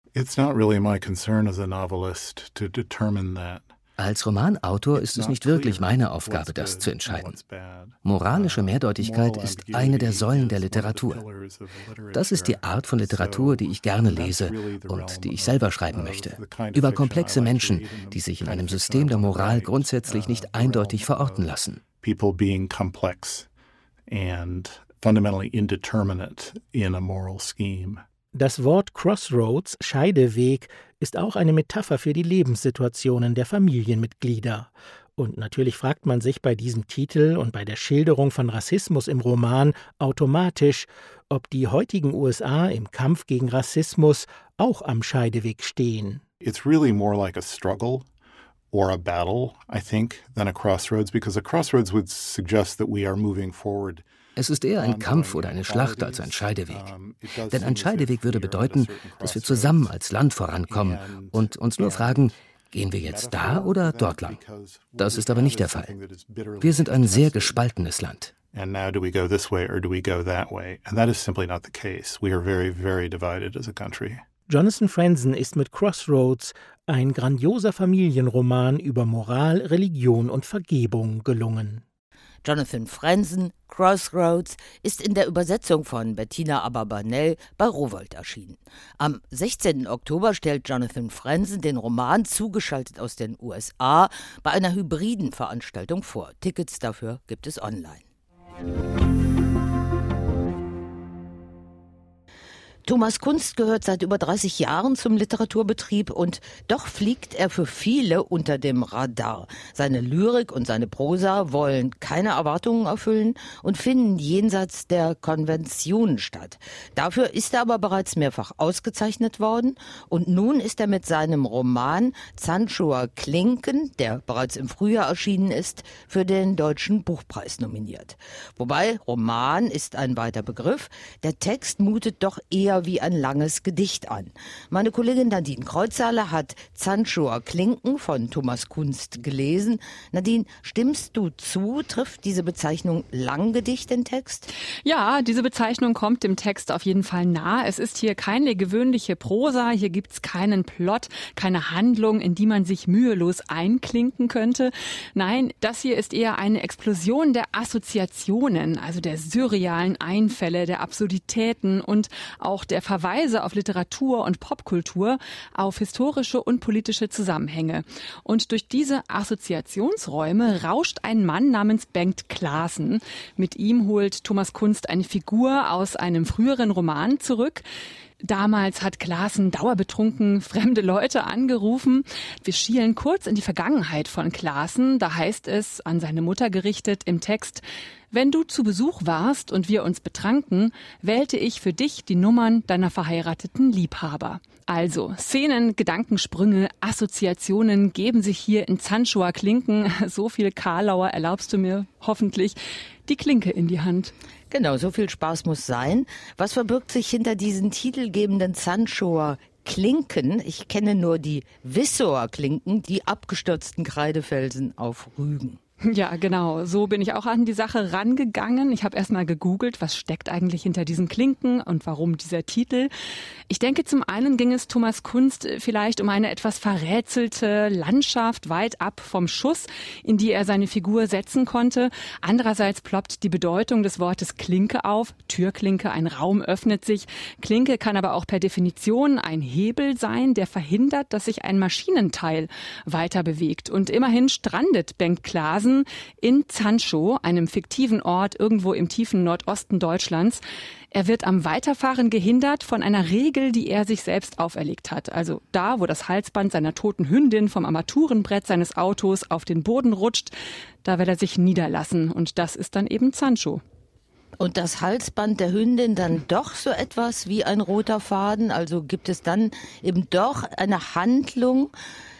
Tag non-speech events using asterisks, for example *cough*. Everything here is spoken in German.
It's not really my concern as a novelist to determine that. Als Romanautor ist es nicht wirklich meine Aufgabe, das zu entscheiden. Moralische Mehrdeutigkeit ist eine der Säulen der Literatur. Das ist die Art von Literatur, die ich gerne lese und die ich selber schreiben möchte. Über komplexe Menschen, die sich in einem System der Moral grundsätzlich nicht eindeutig verorten lassen. People being complex and fundamentally indeterminate in a moral scheme. Das Wort Crossroads, Scheideweg, ist auch eine Metapher für die Lebenssituationen der Familienmitglieder. Und natürlich fragt man sich bei diesem Titel und bei der Schilderung von Rassismus im Roman automatisch, ob die heutigen USA im Kampf gegen Rassismus auch am Scheideweg stehen. It's really more like a struggle or a battle, I think, than a crossroads, because a crossroads would suggest that we are moving forward. Es ist eher ein Kampf oder eine Schlacht als ein Scheideweg. Denn ein Scheideweg würde bedeuten, dass wir zusammen als Land vorankommen und uns nur fragen, Gehen wir jetzt da oder dort lang? Das ist aber nicht der Fall. Wir sind ein sehr gespaltenes Land. And now do we go this way or do we go that way? And that is simply not the case. We are very, very divided as a country. Jonathan Franzen ist mit Crossroads, ein grandioser Familienroman über Moral, Religion und Vergebung, gelungen. Jonathan Franzen, Crossroads, ist in der Übersetzung von Bettina Aberbanel bei Rowold erschienen. Am 16. Oktober stellt Jonathan Franzen den Roman zugeschaltet aus den USA bei einer hybriden Veranstaltung vor. Tickets dafür gibt es online. Thomas Kunst gehört seit über 30 Jahren zum Literaturbetrieb und doch fliegt er für viele unter dem Radar. Seine Lyrik und seine Prosa wollen keine Erwartungen erfüllen und finden jenseits der Konventionen statt. Dafür ist er aber bereits mehrfach ausgezeichnet worden und nun ist er mit seinem Roman Zanschua Klinken, der bereits im Frühjahr erschienen ist, für den Deutschen Buchpreis nominiert. Wobei Roman ist ein weiter Begriff, der Text mutet doch eher wie ein langes Gedicht an. Meine Kollegin Nadine Kreuzhaler hat Zanschua Klinken von Thomas Kunst gelesen. Nadine, stimmst du zu? Trifft diese Bezeichnung Langgedicht den Text? Ja, diese Bezeichnung kommt dem Text auf jeden Fall nah. Es ist hier keine gewöhnliche Prosa, hier gibt's keinen Plot, keine Handlung, in die man sich mühelos einklinken könnte. Nein, das hier ist eher eine Explosion der Assoziationen, also der surrealen Einfälle, der Absurditäten und auch der Verweise auf Literatur und Popkultur, auf historische und politische Zusammenhänge. Und durch diese Assoziationsräume rauscht ein Mann namens Bengt Klaassen. Mit ihm holt Thomas Kunst eine Figur aus einem früheren Roman zurück. Damals hat Klaassen dauerbetrunken fremde Leute angerufen. Wir schielen kurz in die Vergangenheit von Klaassen. Da heißt es, an seine Mutter gerichtet im Text, wenn du zu Besuch warst und wir uns betranken, wählte ich für dich die Nummern deiner verheirateten Liebhaber. Also, Szenen, Gedankensprünge, Assoziationen geben sich hier in Zanschua Klinken. *laughs* So viel Karlauer erlaubst du mir hoffentlich die Klinke in die Hand. Genau, so viel Spaß muss sein. Was verbirgt sich hinter diesen titelgebenden Zanschua Klinken? Ich kenne nur die Wissower Klinken, die abgestürzten Kreidefelsen auf Rügen. Ja, genau. So bin ich auch an die Sache rangegangen. Ich habe erstmal gegoogelt, was steckt eigentlich hinter diesen Klinken und warum dieser Titel. Ich denke, zum einen ging es Thomas Kunst vielleicht um eine etwas verrätselte Landschaft weit ab vom Schuss, in die er seine Figur setzen konnte. Andererseits ploppt die Bedeutung des Wortes Klinke auf. Türklinke, ein Raum öffnet sich. Klinke kann aber auch per Definition ein Hebel sein, der verhindert, dass sich ein Maschinenteil weiter bewegt. Und immerhin strandet Bengt Klasen Reisen in Zancho, einem fiktiven Ort irgendwo im tiefen Nordosten Deutschlands. Er wird am Weiterfahren gehindert von einer Regel, die er sich selbst auferlegt hat. Also da, wo das Halsband seiner toten Hündin vom Armaturenbrett seines Autos auf den Boden rutscht, da will er sich niederlassen. Und das ist dann eben Zancho. Und das Halsband der Hündin dann doch so etwas wie ein roter Faden? Also gibt es dann eben doch eine Handlung,